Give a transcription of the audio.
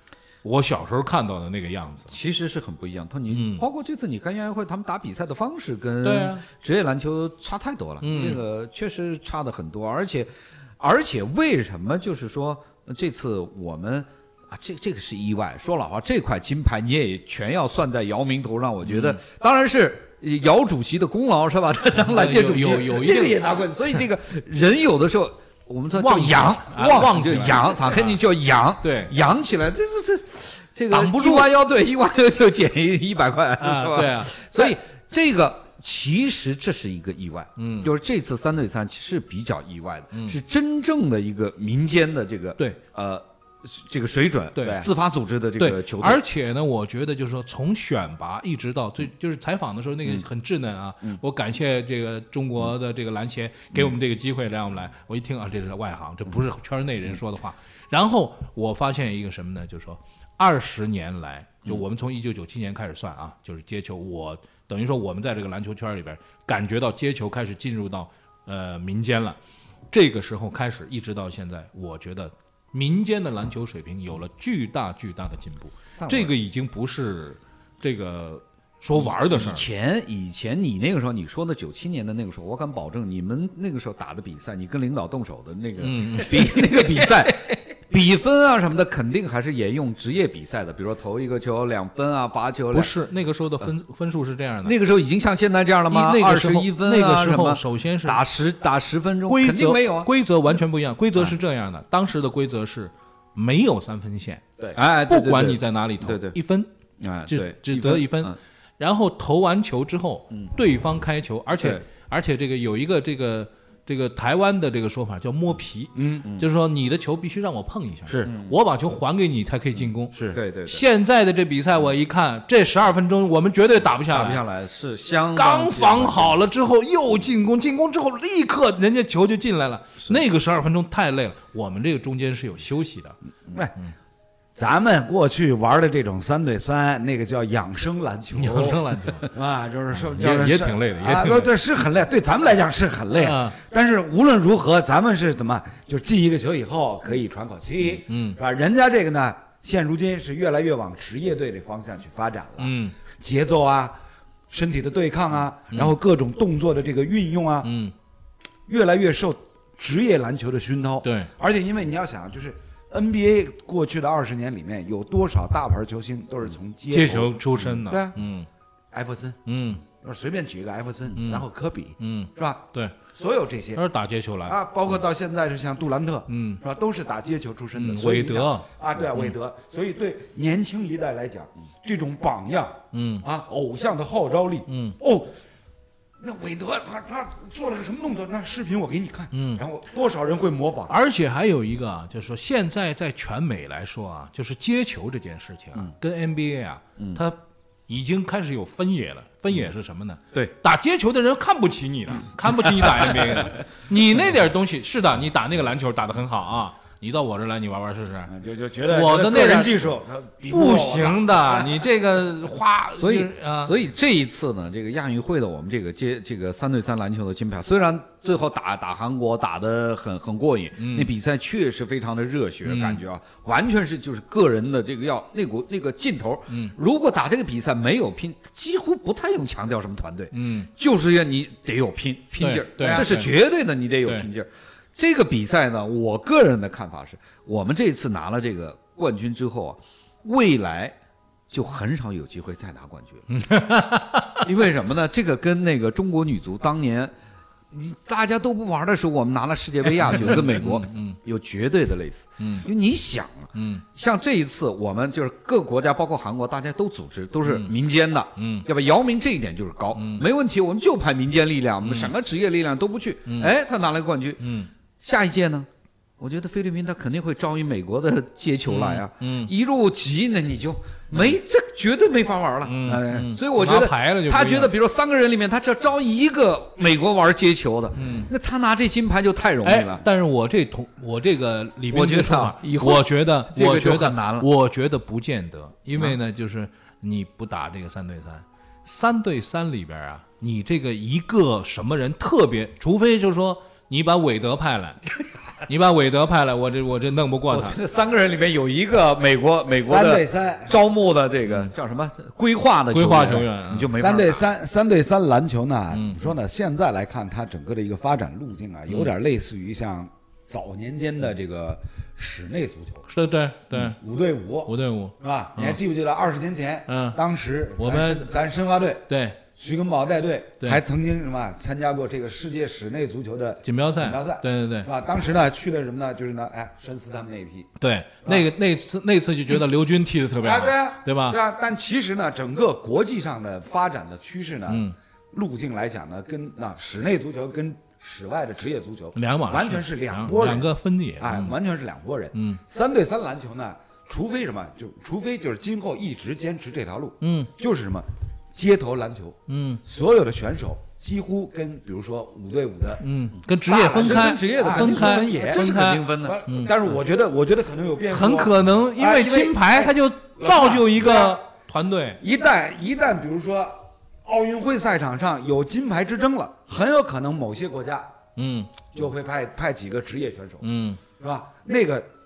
我小时候看到的那个样子了。其实是很不一样。他你嗯包括这次你看亚运会，他们打比赛的方式对跟啊职业篮球差太多了，嗯这个确实差的很多。而且，而且为什么就是说呃这次我们啊，这这个是意外。说老实话，这块金牌你也全要算在姚明头上，我觉得、嗯当然是。呃姚主席的功劳是吧？他 当篮协主席，有有有一定这个也拿冠军，所以这个人有的时候我们说叫忘扬啊，忘忘就起来扬，咱肯定叫扬，对扬起来，这这这这个挡不住一弯腰，对，一弯腰就减一一百块，啊，是吧？对啊，所以这个其实这是一个意外，嗯就是这次三对三是比较意外的，嗯是真正的一个民间的这个对呃这个水准，对自发组织的这对个球队，而且呢，我觉得就是说，从选拔一直到嗯最，就是采访的时候那个很稚嫩啊，我感谢这个中国的这个篮协给我们这个机会，让我们嗯来。我一听啊，这是外行，这不是圈内人说的话。然后我发现一个什么呢？就是说，二十年来，就嗯我们从一九九七年开始算啊，就是接球，我等于说我们在这个篮球圈里边感觉到接球开始进入到呃民间了。这个时候开始，一直到现在，我觉得民间的篮球水平有了巨大巨大的进步。但我这个已经不是这个说玩儿的事以儿，前以前你那个时候你说的九七年的那个时候，我敢保证你们那个时候打的比赛，你跟领导动手的那个、嗯 比那个比赛。比分啊什么的，肯定还是沿用职业比赛的，比如说投一个球两分啊，罚球不两是那个时候的分分数是这样的。那个时候已经像现在这样了吗？一那二个时十候一分啊那个时什候么首先是打十打十分钟，规肯定则没有啊。规则完全不一样。规则是这样的，当时的规则是没有三分线，哎，对不对管对你在哪里投，对对一分哎，只对只得一分嗯。然后投完球之后，对方开球，而且对而且这个有一个这个这个台湾的这个说法叫摸皮，嗯，就是说你的球必须让我碰一下，是我把球还给你才可以进攻，是对对对，现在的这比赛，我一看，这十二分钟我们绝对打不下来。打不下来是相当刚防好了之后又进攻，进攻之后立刻人家球就进来了。那个十二分钟太累了，我们这个中间是有休息的。哎，咱们过去玩的这种三对三，那个叫养生篮球，养生篮球，啊，就是说也就是也是挺累的也挺啊，累对对，是很累，对咱们来讲是很累啊。但是无论如何，咱们是怎么就进一个球以后可以喘口气，嗯嗯是吧？人家这个呢，现如今是越来越往职业队这方向去发展了，嗯节奏啊，身体的对抗啊，然后各种动作的这个运用啊，嗯，越来越受职业篮球的熏陶。对，而且因为你要想，就是 NBA 过去的二十年里面，有多少大牌球星都是从街接球出身的。对啊嗯艾弗森，嗯随便举一个艾弗森，嗯然后科比，嗯，是吧？对，所有这些他是打接球来。啊，包括到现在是像杜兰特，嗯是吧？都是打街球出身的嗯，所以韦你想德啊，对啊韦德，所以对年轻一代来讲，这种榜样嗯啊，偶像的号召力，嗯，哦。那韦德他他做了个什么动作？那视频我给你看，嗯然后多少人会模仿？而且还有一个啊，就是说现在在全美来说啊，就是接球这件事情嗯啊，跟 NBA 啊，它已经开始有分野嗯了。分野是什么呢？对，打接球的人看不起你了，看不起你 打 NBA 的。你那点东西是的，你打那个篮球打得很好啊，你到我这儿来你玩玩试试，啊就就觉得我的觉得那个人点技术他比我不了行的，你这个花所以就是呃啊，所以这一次呢，这个亚运会的我们这个接这个三对三篮球的金牌，虽然最后打打韩国打得很很过瘾，嗯那比赛确实非常的热血，感觉啊，完全是就是个人的这个要那股那个劲头。嗯，如果打这个比赛没有拼，几乎不太用强调什么团队，嗯，就是要你得有拼拼劲儿，对对这是对绝对的，你得有对拼劲儿。这个比赛呢，我个人的看法是，我们这次拿了这个冠军之后啊，未来就很少有机会再拿冠军了， 因为什么呢？这个跟那个中国女足当年。你大家都不玩的时候，我们拿了世界杯亚军，跟美国有绝对的类似。嗯，因为你想啊，嗯像这一次我们就是各国家，包括韩国，大家都组织，都是民间的，嗯，要吧？姚明这一点就是高，没问题，我们就派民间力量，我们什么职业力量都不去。哎，他拿了个冠军，嗯嗯下一届呢？我觉得菲律宾他肯定会招引美国的接球来啊，嗯，一路急呢你就没这绝对没法玩了。嗯哎嗯所以我觉拿得牌了就不一样他觉得，比如三个人里面，他只要招一个美国玩接球的，嗯，那他拿这金牌就太容易哎了，。但是我这同我这个里面我觉得说啊法以后我觉得这个我就觉得很难了我觉得不见得，因为呢，就是你不打这个三对三，三对三里边啊，你这个一个什么人特别，除非就是说你把韦德派来， 你把韦德派来，我这我这弄不过我他觉。得三个人里面有一个美国美国三对的三，招募的这个叫什么规划的规划球员啊你就没法三对打三，三对三篮球呢，嗯怎么说呢？现在来看，它整个的一个发展路径啊，有点类似于像早年间的这个室内足球，是，对对，五对五，五对五，是吧？你还记不记得二十年前，嗯当时咱我们咱申花队对徐根宝带队，对还曾经什么参加过这个世界室内足球的锦标赛，锦标赛对对对是。吧？当时呢，去的什么呢？就是呢，哎，深思他们那一批，对，那个那次那次就觉得刘军踢的特别好，啊，对啊，对吧？对啊，但其实呢，整个国际上的发展的趋势呢，嗯路径来讲呢，跟那室内足球跟室外的职业足球两码事完全是两两拨人，两个分野，哎，嗯完全是两拨人。嗯三对三篮球呢，除非什么，就除非就是今后一直坚持这条路，嗯就是什么街头篮球，嗯所有的选手几乎跟比如说五对五的。嗯，跟职业分大开，篮球跟职业的分开，分野这是分肯开定，分的。嗯但是我觉得，我觉得可能有变数哦，很可能因哎为金牌，他就造就一啊个团队，一旦一旦比如说奥运会赛场上有金牌之争了，很有可能某些国家嗯就会派派几个职业选手，嗯，是吧？那个